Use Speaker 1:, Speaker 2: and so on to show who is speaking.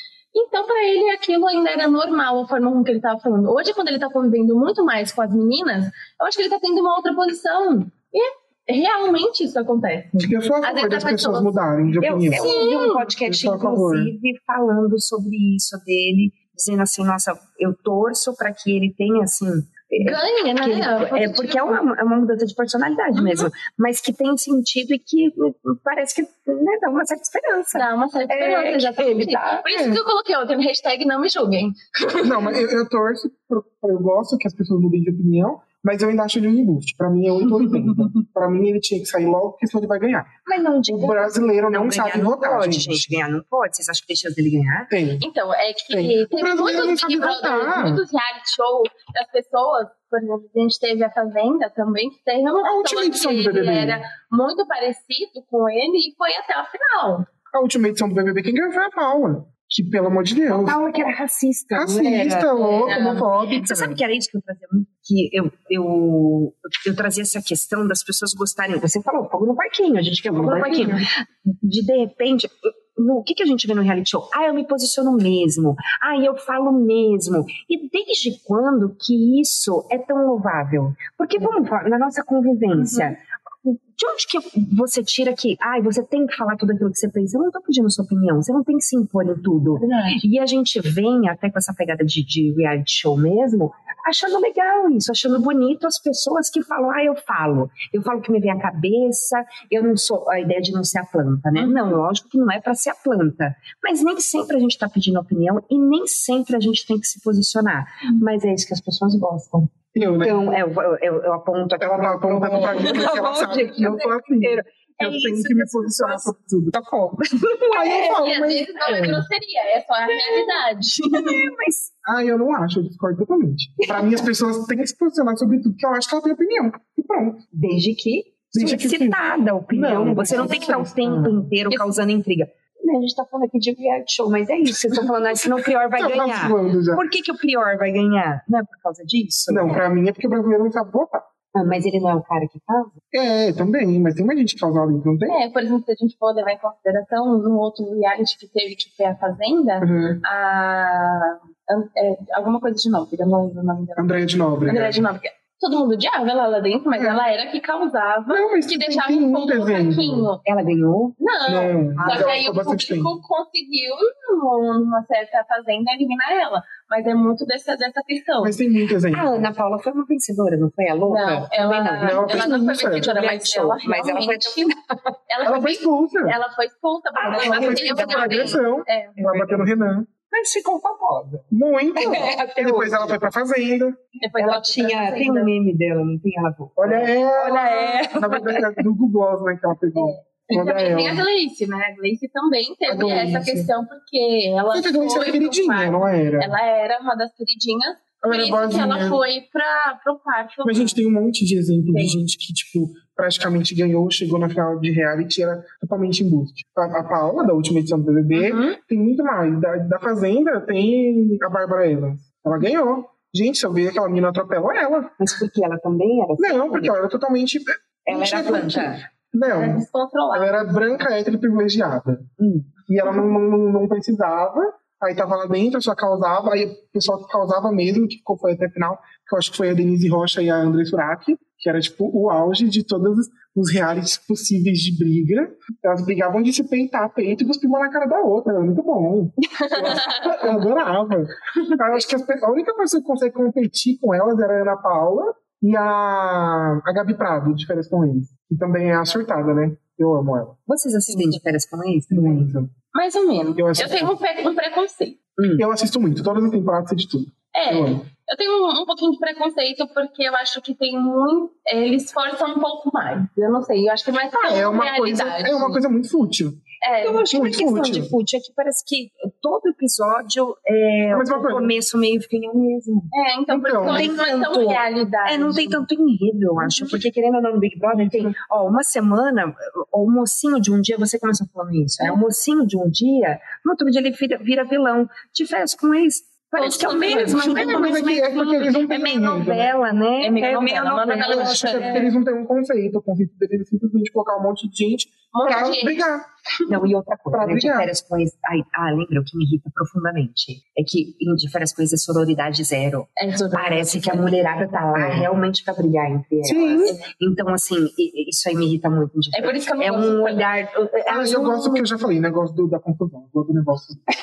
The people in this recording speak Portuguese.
Speaker 1: Então, para ele, aquilo ainda era normal, a forma com que ele estava falando. Hoje, quando ele está convivendo muito mais com as meninas, eu acho que ele está tendo uma outra posição. E é, realmente isso acontece.
Speaker 2: Acho que eu sou a
Speaker 1: Às
Speaker 2: favor
Speaker 1: vezes
Speaker 2: das
Speaker 1: a pessoa-
Speaker 2: pessoas mudarem de
Speaker 3: Eu,
Speaker 2: opinião.
Speaker 3: eu ouvi um podcast,
Speaker 2: Por favor.
Speaker 3: inclusive, falando sobre isso dele, dizendo assim, nossa, eu torço para que ele tenha, assim... é,
Speaker 1: Ganha,
Speaker 3: que ele-
Speaker 1: né?
Speaker 3: é porque Uhum. é uma, é uma mudança de personalidade mesmo, mas que tem sentido e que hum, parece que né, dá uma certa esperança.
Speaker 1: Dá uma certa
Speaker 3: É,
Speaker 1: esperança, exatamente.
Speaker 3: ele tá-
Speaker 1: Por isso que eu coloquei ontem no hashtag não me julguem.
Speaker 2: Não, mas eu, eu torço, pro- eu gosto que as pessoas mudem de opinião, mas eu ainda acho ele um embuste. Pra mim é 880. pra mim ele tinha que sair logo, porque senão ele vai ganhar.
Speaker 3: Mas não diga
Speaker 2: O brasileiro não,
Speaker 3: ganhar
Speaker 2: sabe
Speaker 3: não
Speaker 2: votar,
Speaker 3: pode,
Speaker 2: gente.
Speaker 3: gente. Ganhar não pode. Vocês acham que deixa dele ganhar?
Speaker 2: Tem.
Speaker 1: Então, é que
Speaker 2: Sim.
Speaker 1: tem
Speaker 2: Mas ele não
Speaker 1: muitos
Speaker 2: sabe
Speaker 1: Big Brothers,
Speaker 2: votar.
Speaker 1: muitos reality show das pessoas, por exemplo, a gente teve a Fazenda também, que teve
Speaker 2: A
Speaker 1: uma
Speaker 2: última
Speaker 1: pessoa
Speaker 2: edição do
Speaker 1: que ele
Speaker 2: BBB.
Speaker 1: era muito parecido com ele e foi até a final.
Speaker 2: A última edição do BBB, quem ganhou foi a Paula. Que, pelo amor de Deus.
Speaker 3: Paula que era racista. não
Speaker 2: Assim,
Speaker 3: era?
Speaker 2: Racista, louca, homofóbica.
Speaker 3: Você sabe que era isso que eu trazia muito? Que eu, eu, eu trazia essa questão das pessoas gostarem. Você falou, fogo no parquinho, a gente quer fogo no parquinho. De, de repente, no, o que, que a gente vê no reality show? Ah, eu me posiciono mesmo. Ah, eu falo mesmo. E desde quando que isso é tão louvável? Porque, vamos falar, na nossa convivência. De onde que você tira que, ai, você tem que falar tudo aquilo que você pensa? Eu não tô pedindo sua opinião, você não tem que se impor em tudo. E a gente vem até com essa pegada de, de reality show mesmo, achando legal isso, achando bonito as pessoas que falam, ah, eu falo, eu falo o que me vem à cabeça, eu não sou a ideia de não ser a planta, né? Não, lógico que não é para ser a planta. Mas nem sempre a gente está pedindo opinião e nem sempre a gente tem que se posicionar.
Speaker 2: Hum.
Speaker 3: Mas é isso que as pessoas gostam.
Speaker 2: Eu, né?
Speaker 3: Então, é, eu, eu, eu aponto aqui.
Speaker 2: Ela tá apontando pra mim, porque ela
Speaker 3: Tá bom,
Speaker 2: sabe que eu sou assim.
Speaker 3: inteiro. É
Speaker 2: Eu tenho
Speaker 3: isso
Speaker 2: que me
Speaker 3: as
Speaker 2: posicionar
Speaker 3: pessoas-
Speaker 2: sobre tudo.
Speaker 3: Tá bom.
Speaker 2: Aí eu
Speaker 1: E
Speaker 2: falo,
Speaker 1: às
Speaker 2: mas...
Speaker 1: vezes não é grosseria, é só a realidade.
Speaker 3: Mas
Speaker 2: Ah, eu não acho, eu discordo totalmente. Pra mim, as pessoas têm que se posicionar sobre tudo, porque eu acho que ela tem opinião. E pronto.
Speaker 3: Desde que
Speaker 2: Gente, que-
Speaker 3: citada a opinião.
Speaker 2: Não, Ah.
Speaker 3: você não tem que estar o tempo inteiro causando intriga. Né, A gente tá falando aqui de reality show, mas é isso. Vocês estão falando, ah, senão o Prior vai
Speaker 2: Tá
Speaker 3: ganhar.
Speaker 2: zoando já.
Speaker 3: Por que, que o Prior vai ganhar? Não é por causa disso?
Speaker 2: Não, pra mim é porque o brasileiro não sabe votar.
Speaker 3: Ah, mas ele não é o cara que casa?
Speaker 2: É, também, mas tem mais gente que causa aula, não tem?
Speaker 1: É, por exemplo, se a gente for levar em consideração um outro reality que teve, que foi a Fazenda,
Speaker 2: Uhum.
Speaker 1: a. an- é, alguma coisa de novo, eu não lembro o nome dela.
Speaker 2: Andréia de Nobre.
Speaker 1: Andréa é de Nóbrega. Todo mundo odiava ela lá dentro, mas
Speaker 2: É.
Speaker 1: ela era a que causava,
Speaker 2: Não, mas
Speaker 1: que
Speaker 2: tem-
Speaker 1: deixava
Speaker 2: tem
Speaker 1: o
Speaker 2: um
Speaker 1: povo
Speaker 2: desenho.
Speaker 1: fraquinho.
Speaker 3: Ela ganhou?
Speaker 1: Não,
Speaker 2: Não,
Speaker 3: Ah,
Speaker 1: Só
Speaker 2: mas
Speaker 1: que
Speaker 2: ela
Speaker 1: aí
Speaker 2: ficou
Speaker 1: o
Speaker 2: bastante tempo.
Speaker 1: público conseguiu, numa certa fazenda, eliminar ela. Mas é muito dessa, dessa questão.
Speaker 2: Mas tem muito exemplo.
Speaker 3: A Ah, Ana Paula foi uma vencedora, não foi a louca?
Speaker 1: Não, ela
Speaker 3: Também
Speaker 2: Não,
Speaker 1: não,
Speaker 2: fez
Speaker 1: ela não foi
Speaker 2: expulsa.
Speaker 1: vencedora,
Speaker 3: Reality
Speaker 1: mas
Speaker 3: show,
Speaker 1: ela
Speaker 3: mas ela foi até o
Speaker 1: realmente... Ela,
Speaker 2: Ela foi
Speaker 1: foi,
Speaker 2: expulsa.
Speaker 1: ela foi expulsa.
Speaker 3: Ah, ela
Speaker 1: porque ela
Speaker 3: foi
Speaker 1: teve
Speaker 3: expulsa
Speaker 1: uma
Speaker 2: Por
Speaker 3: por
Speaker 1: vez.
Speaker 2: agressão.
Speaker 1: É.
Speaker 2: Ela bateu no Renan.
Speaker 3: Mas ficou famosa.
Speaker 2: Muito.
Speaker 3: É, Até
Speaker 2: E depois
Speaker 3: hoje.
Speaker 2: ela foi pra fazenda.
Speaker 1: Depois
Speaker 3: Ela
Speaker 1: ela foi
Speaker 3: tinha.
Speaker 1: pra
Speaker 3: Tem um
Speaker 1: fazenda.
Speaker 3: meme dela, não tem rabo?
Speaker 2: Olha ela.
Speaker 3: Olha ela.
Speaker 2: Na verdade, é do Google né, que ela pegou.
Speaker 1: E
Speaker 2: Olha
Speaker 1: também tem a
Speaker 2: ela.
Speaker 1: Gleice, né? A Gleice também
Speaker 2: A
Speaker 1: teve
Speaker 2: Gleice.
Speaker 1: essa questão, porque ela
Speaker 2: Só que a Gleice
Speaker 1: foi
Speaker 2: era
Speaker 1: pro
Speaker 2: queridinha, né?
Speaker 1: quarto.
Speaker 2: não era?
Speaker 1: Ela era uma das queridinhas,
Speaker 2: Ela
Speaker 1: por
Speaker 2: era
Speaker 1: isso que ela
Speaker 2: boazinha.
Speaker 1: foi pra, pro quarto.
Speaker 2: Mas a gente tem um monte de exemplo de
Speaker 1: Tem.
Speaker 2: gente que, tipo, praticamente ganhou, chegou na final de reality e era totalmente embuste. A, a Paula, da última edição do BBB,
Speaker 1: Uhum.
Speaker 2: tem muito mais. Da, da Fazenda, tem a Bárbara Evans. Ela ganhou. Gente, se eu ver aquela menina atropelou ela.
Speaker 3: Mas porque ela também era.
Speaker 2: Não, porque ela era totalmente.
Speaker 3: Ela
Speaker 2: tinha
Speaker 3: era
Speaker 2: por quê.
Speaker 3: planta.
Speaker 1: Era
Speaker 2: Não,
Speaker 1: descontrolada.
Speaker 2: ela era branca, hétero e privilegiada.
Speaker 3: Hum.
Speaker 2: E ela não, não, não precisava. Aí tava lá dentro, só causava. Aí o pessoal que causava mesmo, que ficou foi até a final, que eu acho que foi a Denise Rocha e a André Suraki, que era tipo o auge de todos os realities possíveis de briga. Elas brigavam de se peitar peito e cuspir uma na cara da outra. Era muito bom. Eu, eu adorava. Eu acho que as pe- a única pessoa que consegue competir com elas era a Ana Paula e a, a Gabi Prado, de Férias com Eles. Que também é a surtada, né? Eu amo ela.
Speaker 3: Vocês assistem de férias com eles também?
Speaker 2: Muito.
Speaker 1: Mais ou menos.
Speaker 2: Eu
Speaker 1: Eu,
Speaker 2: acho-
Speaker 1: tenho um, pre- um preconceito.
Speaker 2: Eu assisto muito, todas as temporadas eu assisto tudo.
Speaker 1: É,
Speaker 2: Eu amo.
Speaker 1: eu tenho um, um pouquinho de preconceito porque eu acho que tem muito. é, Eles forçam um pouco mais. Eu não sei, eu acho que é mais
Speaker 2: Ah, é uma, coisa,
Speaker 1: realidade.
Speaker 2: é uma coisa muito fútil.
Speaker 1: É,
Speaker 3: Eu acho que não é
Speaker 2: Muito
Speaker 3: questão
Speaker 2: útil.
Speaker 3: de fútil, é que parece que todo episódio é
Speaker 2: Mas uma
Speaker 3: o
Speaker 2: coisa-
Speaker 3: começo, meio e fim é o mesmo.
Speaker 1: é, então, por isso
Speaker 2: Então,
Speaker 1: que eu
Speaker 3: não
Speaker 1: acho que não é
Speaker 3: tem
Speaker 1: tão
Speaker 3: tanto-
Speaker 1: realidade.
Speaker 3: É, não tem tanto enredo, eu acho, porque querendo ou não, no Big Brother tem, ó, uma semana, ó, o mocinho de um dia, você começou falando isso, né? O mocinho de um dia, no outro dia ele vira, vira vilão. De férias com ex, parece que é o
Speaker 1: Todos são
Speaker 3: mesmo, é o
Speaker 1: vilões.
Speaker 3: mesmo,
Speaker 2: É, mas é que- é porque eles não
Speaker 3: é
Speaker 2: têm
Speaker 3: meio
Speaker 2: enredo, né?
Speaker 3: novela, né?
Speaker 1: É meio novela, uma novela
Speaker 2: Eu acho que é
Speaker 1: É.
Speaker 2: porque eles não têm um conceito. O conceito deles é simplesmente colocar um monte de gente
Speaker 1: Um monte
Speaker 2: pra
Speaker 1: de gente.
Speaker 2: brigar.
Speaker 3: Não, e outra coisa,
Speaker 2: Pra
Speaker 3: né, de
Speaker 2: brigar.
Speaker 3: férias com ex, ai, ah, lembra o que me irrita profundamente, é que em de férias com ex é sororidade zero.
Speaker 1: É, tudo.
Speaker 3: Parece que a mulherada tá lá
Speaker 2: É.
Speaker 3: realmente pra brigar entre elas.
Speaker 2: Sim.
Speaker 3: Então, assim, i- i- isso aí me irrita muito. em de
Speaker 1: É por isso que eu não
Speaker 3: É
Speaker 1: gosto
Speaker 3: um
Speaker 1: tanto.
Speaker 3: olhar.
Speaker 2: Ah,
Speaker 3: um-
Speaker 2: eu gosto porque eu já falei, negócio do, da confusão. Eu gosto do negócio.